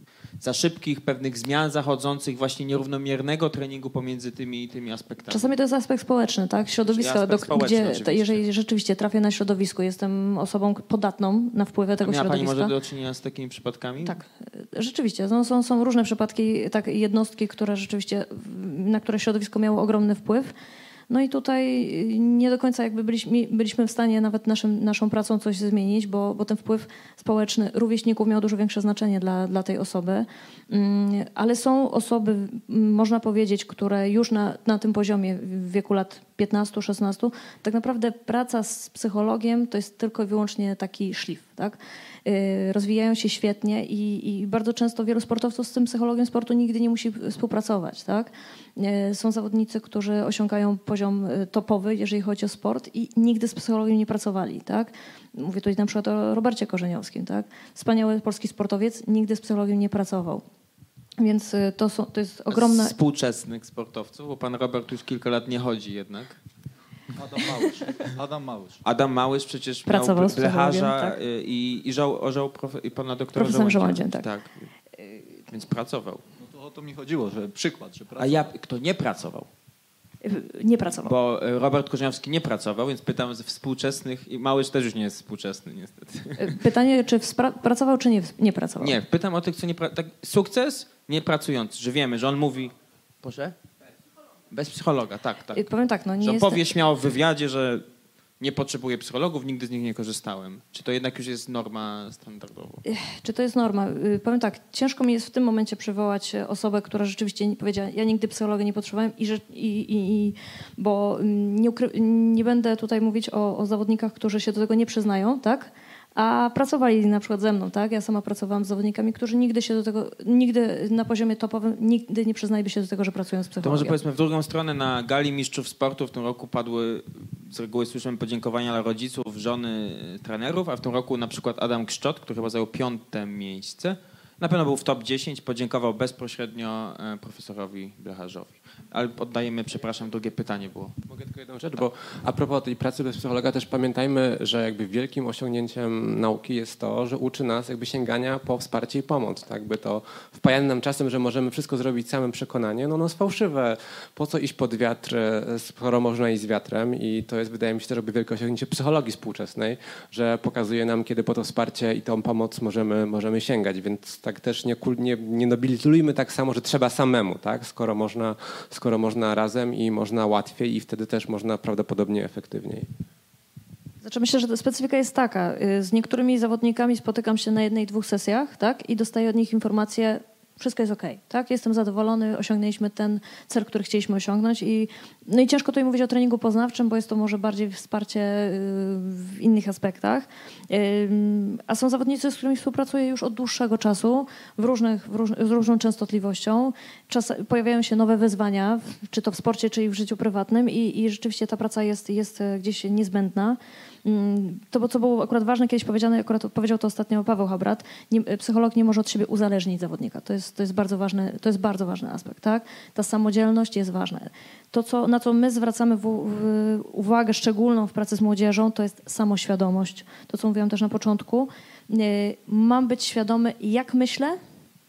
za szybkich pewnych zmian zachodzących, właśnie nierównomiernego treningu pomiędzy tymi, tymi aspektami. Czasami to jest aspekt społeczny, tak? Środowisko, do, gdzie jeżeli rzeczywiście trafię na środowisko, jestem osobą podatną na wpływy tego A miała środowiska. Pani może do czynienia z takimi przypadkami? Tak, rzeczywiście. Są, są, są różne przypadki, tak, jednostki, które rzeczywiście, na które środowisko miało ogromny wpływ. No i tutaj nie do końca jakby byliśmy, byliśmy w stanie nawet naszym, naszą pracą coś zmienić, bo, bo ten wpływ społeczny rówieśników miał dużo większe znaczenie dla, dla tej osoby. Mm, ale są osoby, można powiedzieć, które już na, na tym poziomie w wieku lat 15-16, tak naprawdę praca z psychologiem to jest tylko i wyłącznie taki szlif. Tak? Y, rozwijają się świetnie i, i, bardzo często wielu sportowców z tym psychologiem sportu nigdy nie musi współpracować. Tak? Y, są zawodnicy, którzy osiągają poziom y, topowy, jeżeli chodzi o sport i nigdy z psychologiem nie pracowali. Tak? Mówię tutaj na przykład o Robercie Korzeniowskim. Tak? Wspaniały polski sportowiec, nigdy z psychologiem nie pracował. Więc to, są, to jest ogromna... Z współczesnych sportowców, bo pan Robert już kilka lat nie chodzi jednak. Adam Małysz. Adam Małysz. Adam Małysz przecież Pracował miał blecharza tak? Y, i, i, żał, ożał profe, i pana doktora Profesor Żołędziem, tak. tak. Więc pracował. No to o to mi chodziło, że przykład. Że A ja, kto nie pracował? Nie pracował. Bo e, Robert Korzeniowski nie pracował, więc pytam ze współczesnych i Małysz też już nie jest współczesny niestety. Pytanie, czy pracował, czy nie, nie pracował? Nie, pytam o tych, co nie pra- tak, Sukces nie pracując, że wiemy, że on mówi... Proszę? Bez psychologa, tak, tak. Powiem tak, no nie że jest... powie śmiało w wywiadzie, że nie potrzebuję psychologów, nigdy z nich nie korzystałem. Czy to jednak już jest norma standardowa? Czy to jest norma? Y, powiem tak, ciężko mi jest w tym momencie przywołać osobę, która rzeczywiście powiedziała, ja nigdy psychologa nie potrzebowałem, i, i, i, bo mm, nie, nie będę tutaj mówić o, o zawodnikach, którzy się do tego nie przyznają, tak? A pracowali na przykład ze mną, tak? Ja sama pracowałam z zawodnikami, którzy nigdy się do tego, nigdy na poziomie topowym, nigdy nie przyznaliby się do tego, że pracują z psychologiem. To może powiedzmy w drugą stronę, na gali mistrzów sportu w tym roku padły, z reguły słyszymy podziękowania dla rodziców, żony, trenerów, a w tym roku na przykład Adam Kszczot, który chyba zajął piąte miejsce, na pewno był w top 10, podziękował bezpośrednio e, profesorowi Blecharzowi. Ale oddajemy, przepraszam, drugie pytanie było. Mogę tylko jedną rzecz, bo a propos tej pracy bez psychologa też pamiętajmy, że jakby wielkim osiągnięciem nauki jest to, że uczy nas jakby sięgania po wsparcie i pomoc. Tak? By to wpajane nam czasem, że możemy wszystko zrobić samym przekonanie, no no jest fałszywe. Po co iść pod wiatr, skoro można iść z wiatrem i to jest wydaje mi się też jakby wielkie osiągnięcie psychologii współczesnej, że pokazuje nam, kiedy po to wsparcie i tą pomoc możemy, możemy sięgać, więc tak też nie, nie, nie nobilizujmy tak samo, że trzeba samemu, tak? skoro można skoro można razem i można łatwiej i wtedy też można prawdopodobnie efektywniej. Znaczy myślę, że specyfika jest taka. Y, z niektórymi zawodnikami spotykam się na jednej, dwóch sesjach, tak? I dostaję od nich informacje, wszystko jest ok, tak? Jestem zadowolony, osiągnęliśmy ten cel, który chcieliśmy osiągnąć i no i ciężko tutaj mówić o treningu poznawczym, bo jest to może bardziej wsparcie y, w innych aspektach. A są zawodnicy, z którymi współpracuję już od dłuższego czasu, w różnych, w róż, z różną częstotliwością. Czas, pojawiają się nowe wyzwania, czy to w sporcie, czy i w życiu prywatnym i, i rzeczywiście ta praca jest, jest gdzieś niezbędna. Mm, to, co było akurat ważne, kiedyś powiedziane, akurat powiedział to ostatnio Paweł Habrat, nie, psycholog nie może od siebie uzależnić zawodnika. To jest, to jest, bardzo, ważny, to jest bardzo ważny aspekt. Tak? Ta samodzielność jest ważna. To, co, na co my zwracamy w, w, uwagę szczególną w pracy z młodzieżą, to jest samoświadomość. To, co mówiłam też na początku. Mam być świadomy, jak myślę,